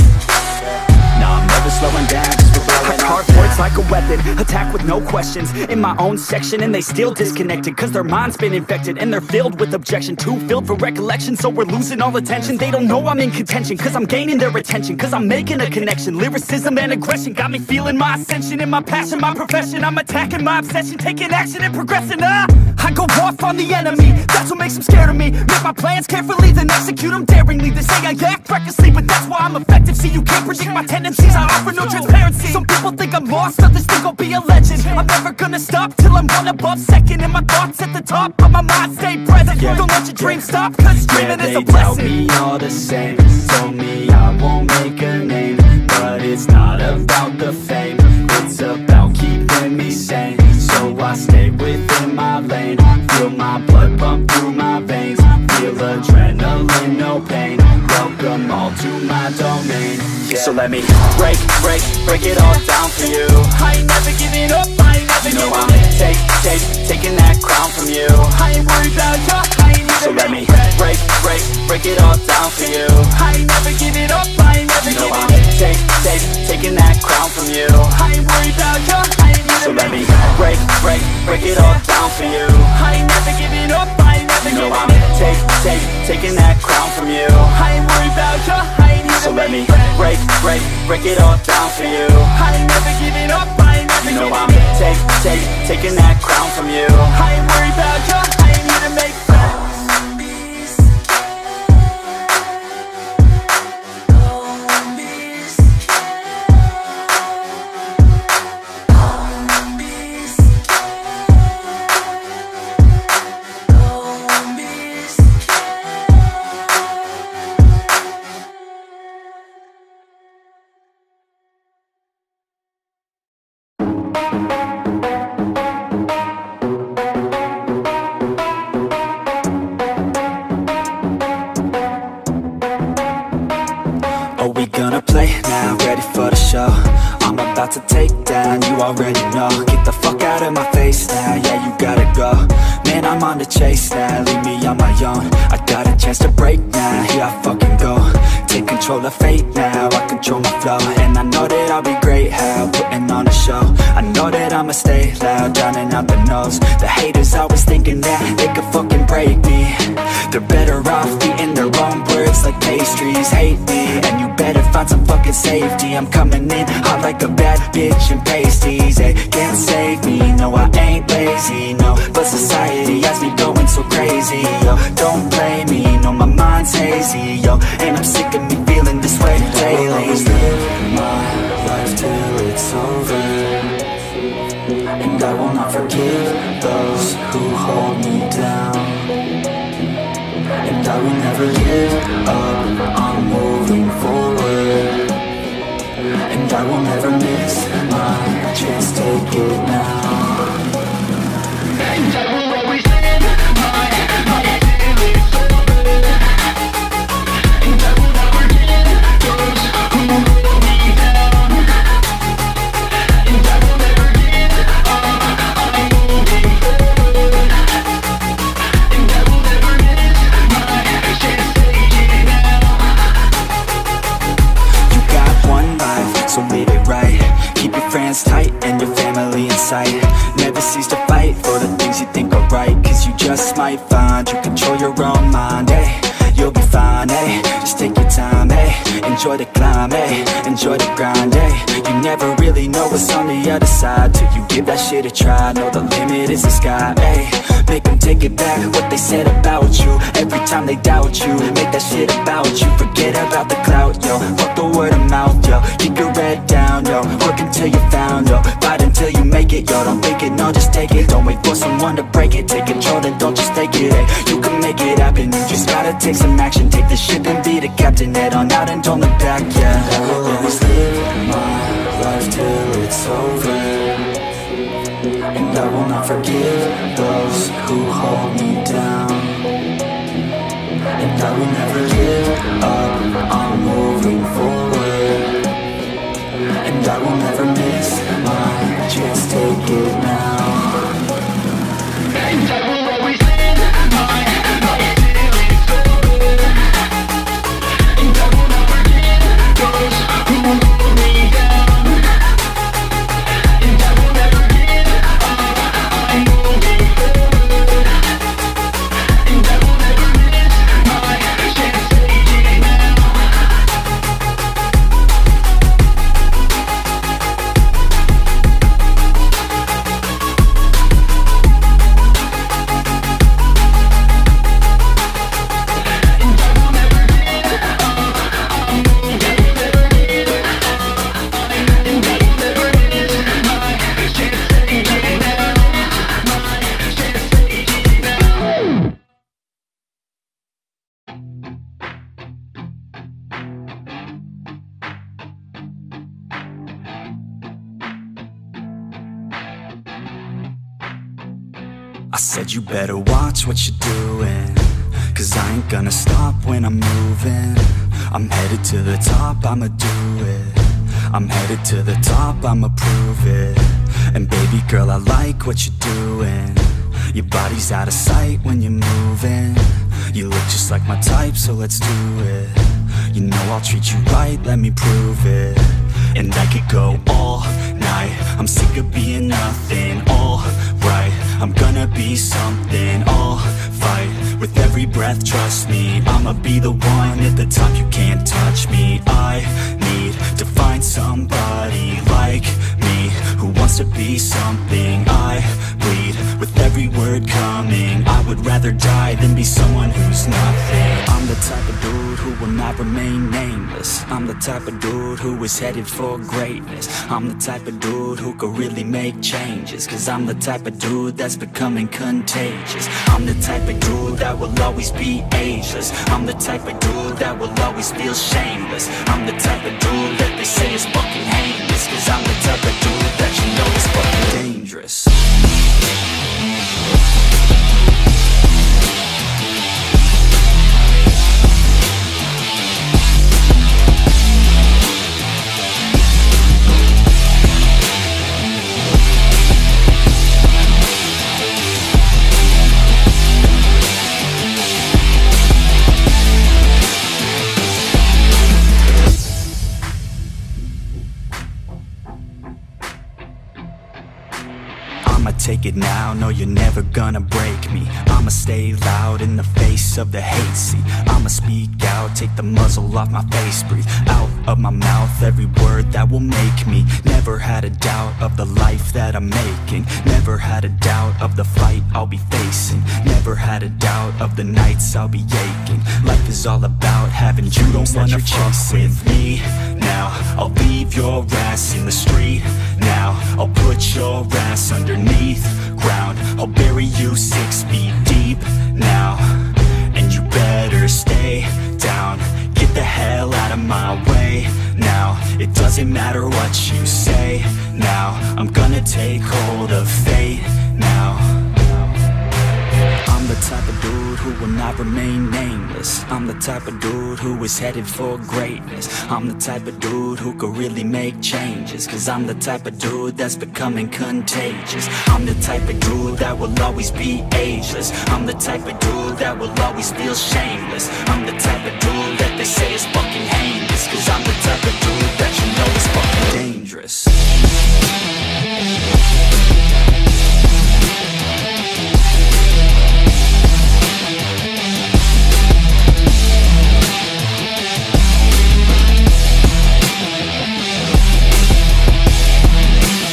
No, I'm never slowing down, up. Words like a weapon, attack with no questions. In my own section and they still disconnected Cause their mind's been infected and they're filled with objection. Too filled for recollection so we're losing all attention. They don't know I'm in contention cause I'm gaining their attention Cause I'm making a connection, lyricism and aggression Got me feeling my ascension. And my passion, my profession I'm attacking my obsession, taking action and progressing! I go off on the enemy, that's what makes them scared of me. Make my plans carefully then execute them daringly. They say I act recklessly but that's why I'm effective See you can't predict my tendencies, I offer no transparency. Some people think I'm lost, others think I'll be a legend. I'm never gonna stop till I'm one above second. And my thoughts at the top, but my mind stay present. Don't let your dreams stop, cause Yeah, dreaming is they a tell blessing me all the same. Told me I won't make a name But it's not about the fame. It's about keeping me sane. So I stay within my lane. Feel my blood pump through my veins. Feel adrenaline, no pain All to my domain. Yeah. So let me break, break, break it all down for you. I ain't never giving up, I ain't never You know I'm up take, take, taking that crown from you. I ain't worried about you, I ain't never So let me make break, break, break it all down for you. I ain't never giving up, I ain't never You know I'm up take, take, taking that crown from you. I ain't worried about you, I ain't never So let me break, break, break it all down for you Know I'm take, take, taking that crown from you. I ain't worried about you, I ain't here So let me break, break, break it all down for you. I ain't never giving up, I ain't never You know I'm take, take, taking that crown from you. I ain't worried about you, I ain't here to make chance to break now, here I fucking control of fate now, I control my flow And I know that I'll be great, how, putting on a show. I know that I'ma stay loud, drowning out the noise. The haters always thinking that they could fucking break me. They're better off eating their own words like pastries. Hate me, and you better find some fucking safety. I'm coming in hot like a bad bitch and pasties. They can't save me, no I ain't lazy, no But society has me going so crazy, yo Don't blame me, no my mind's hazy, yo And I'm sick of me feeling this way daily. Always live my life till it's over? And I will not forgive those who hold me down. And I will never give up, I'm moving forward. And I will never miss my chance, take it now so it right Keep your friends tight and your family in sight. Never cease to fight for the things you think are right Cause you just might find you control your own mind, eh Enjoy the climb, eh Enjoy the grind, eh? You never really know what's on the other side. Till you give that shit a try Know the limit is the sky, eh? Make them take it back what they said about you. Every time they doubt you Make that shit about you. Forget about the clout, yo. Fuck the word of mouth, yo. Keep your head down, yo. Work until you found, yo. Fight until you make it, yo. Don't think it, no, just take it. Don't wait for someone to break it. Take control, then don't just take it, eh? You can make it happen You just gotta take some action Take the ship and be the captain. Head on out and don't look back, yeah. I will always live my life till it's over. And I will not forgive those who hold me down. And I will never give up, I'm moving forward. And I will never miss my chance, take it now I said you better watch what you're doing Cause I ain't gonna stop when I'm moving. I'm headed to the top, I'ma do it. I'm headed to the top, I'ma prove it. And baby girl, I like what you're doing. Your body's out of sight when you're moving. You look just like my type, so let's do it. You know I'll treat you right, let me prove it. And I could go all night. I'm sick of being nothing, alright I'm gonna be something, I'll fight With every breath, trust me. I'ma be the one at the top, you can't touch me. I need to find somebody like Who wants to be something. I bleed with every word coming. I would rather die than be someone who's nothing. I'm the type of dude who will not remain nameless. I'm the type of dude who is headed for greatness. I'm the type of dude who could really make changes Cause I'm the type of dude that's becoming contagious. I'm the type of dude that will always be ageless. I'm the type of dude that will always feel shameless. I'm the type of dude that they say is fucking heinous Cause I'm the type of dude that you know is fucking dangerous It now, no you're never gonna break me. I'ma stay loud in the face of the hate. See, I'ma speak out, take the muzzle off my face Breathe out of my mouth every word that will make me. Never had a doubt of the life that I'm making. Never had a doubt of the fight I'll be facing. Never had a doubt of the nights I'll be aching. Life is all about having dreams that you're chasing with me. Now I'll leave your ass in the street. Now I'll put your ass underneath ground. I'll bury you six feet deep. Now And you better stay down. Get the hell out of my way now. It doesn't matter what you say now. I'm gonna take hold of fate now I'm the type of dude who will not remain nameless. I'm the type of dude who is headed for greatness. I'm the type of dude who could really make changes Cause I'm the type of dude that's becoming contagious. I'm the type of dude that will always be ageless. I'm the type of dude that will always feel shameless. I'm the type of dude that they say is fucking heinous Cause I'm the type of dude that you know is fucking dangerous